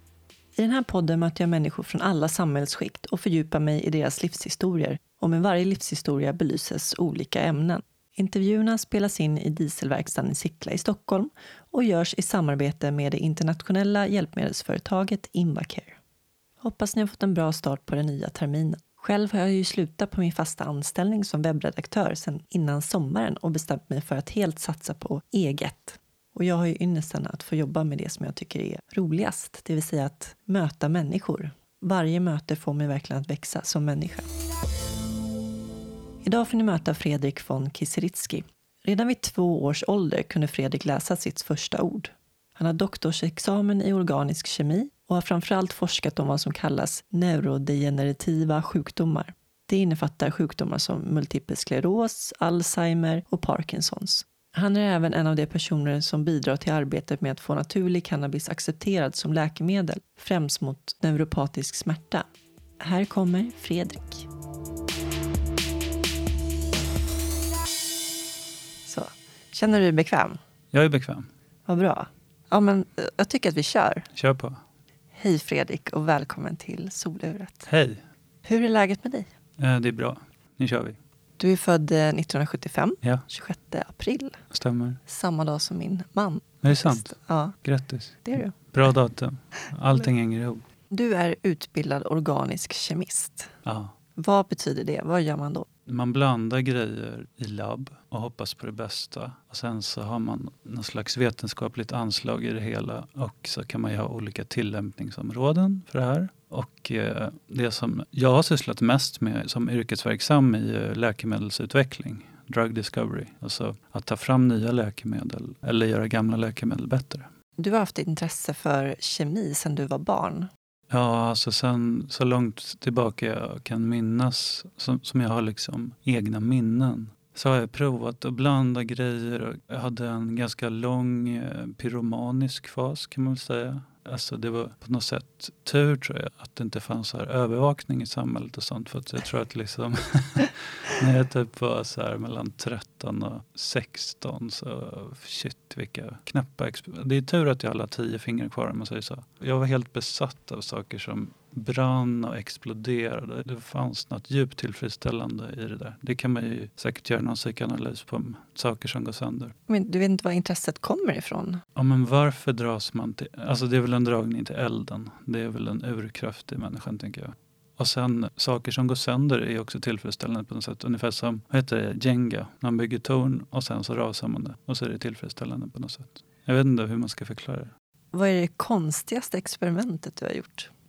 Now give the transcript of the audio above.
I den här podden möter jag människor från alla samhällsskikt och fördjupar mig i deras livshistorier. Och med varje livshistoria belyses olika ämnen. Intervjuerna spelas in i dieselverkstaden i Sickla i Stockholm och görs i samarbete med det internationella hjälpmedelsföretaget Invacare. Hoppas ni har fått en bra start på den nya terminen. Själv har jag ju slutat på min fasta anställning som webbredaktör sedan innan sommaren och bestämt mig för att helt satsa på eget. Och jag har ju ynnesten att få jobba med det som jag tycker är roligast, det vill säga att möta människor. Varje möte får mig verkligen att växa som människa. Idag får ni möta Fredrik von Kiseritski. Redan vid två års ålder kunde Fredrik läsa sitt första ord. Han har doktorsexamen i organisk kemi och har framförallt forskat om vad som kallas neurodegenerativa sjukdomar. Det innefattar sjukdomar som multipel skleros, Alzheimer och Parkinsons. Han är även en av de personer som bidrar till arbetet med att få naturlig cannabis accepterad som läkemedel, främst mot neuropatisk smärta. Här kommer Fredrik. Så, känner du dig bekväm? Jag är bekväm. Vad bra. Ja, men eh, jag tycker att vi kör. Kör på. Hej Fredrik och välkommen till Soluret. Hej. Hur är läget med dig? Eh, Det är bra. Nu kör vi. Du är född eh, 1975, Ja, 26 april, stämmer. samma dag som min man. Är det sant? Ja, Grattis. det är du. Bra datum. Allting hänger ihop. Du är utbildad organisk kemist. Ja. Vad betyder det? Vad gör man då? Man blandar grejer i labb och hoppas på det bästa. Och sen så har man någon slags vetenskapligt anslag i det hela. Och så kan man ju ha olika tillämpningsområden för det här. Och eh, det som jag har sysslat mest med som yrkesverksam i eh, läkemedelsutveckling, drug discovery. Alltså att ta fram nya läkemedel eller göra gamla läkemedel bättre. Du har haft intresse för kemi sedan du var barn. Ja, alltså sen så långt tillbaka jag kan minnas, som, som jag har liksom egna minnen, så har jag provat att blanda grejer. Och jag hade en ganska lång eh, pyromanisk fas kan man väl säga. Alltså det var på något sätt tur tror jag att det inte fanns så här övervakning i samhället och sånt. För att jag tror att liksom när jag typ var så här mellan 13 och 16 så shit vilka knäppa Det är tur att jag har alla tio fingrar kvar om man säger så. Jag var helt besatt av saker som brann och exploderade. Det fanns något djupt tillfredsställande i det där. Det kan man ju säkert göra någon psykoanalys på saker som går sönder. Men du vet inte var intresset kommer ifrån? Ja, men varför dras man till... Alltså det är väl en dragning till elden. Det är väl en urkraft i människan, tänker jag. Och sen saker som går sönder är också tillfredsställande på något sätt. Ungefär som, vad heter det, Jenga. Man bygger torn och sen så rasar man det. Och så är det tillfredsställande på något sätt. Jag vet inte hur man ska förklara det. Vad är det konstigaste experimentet du har gjort?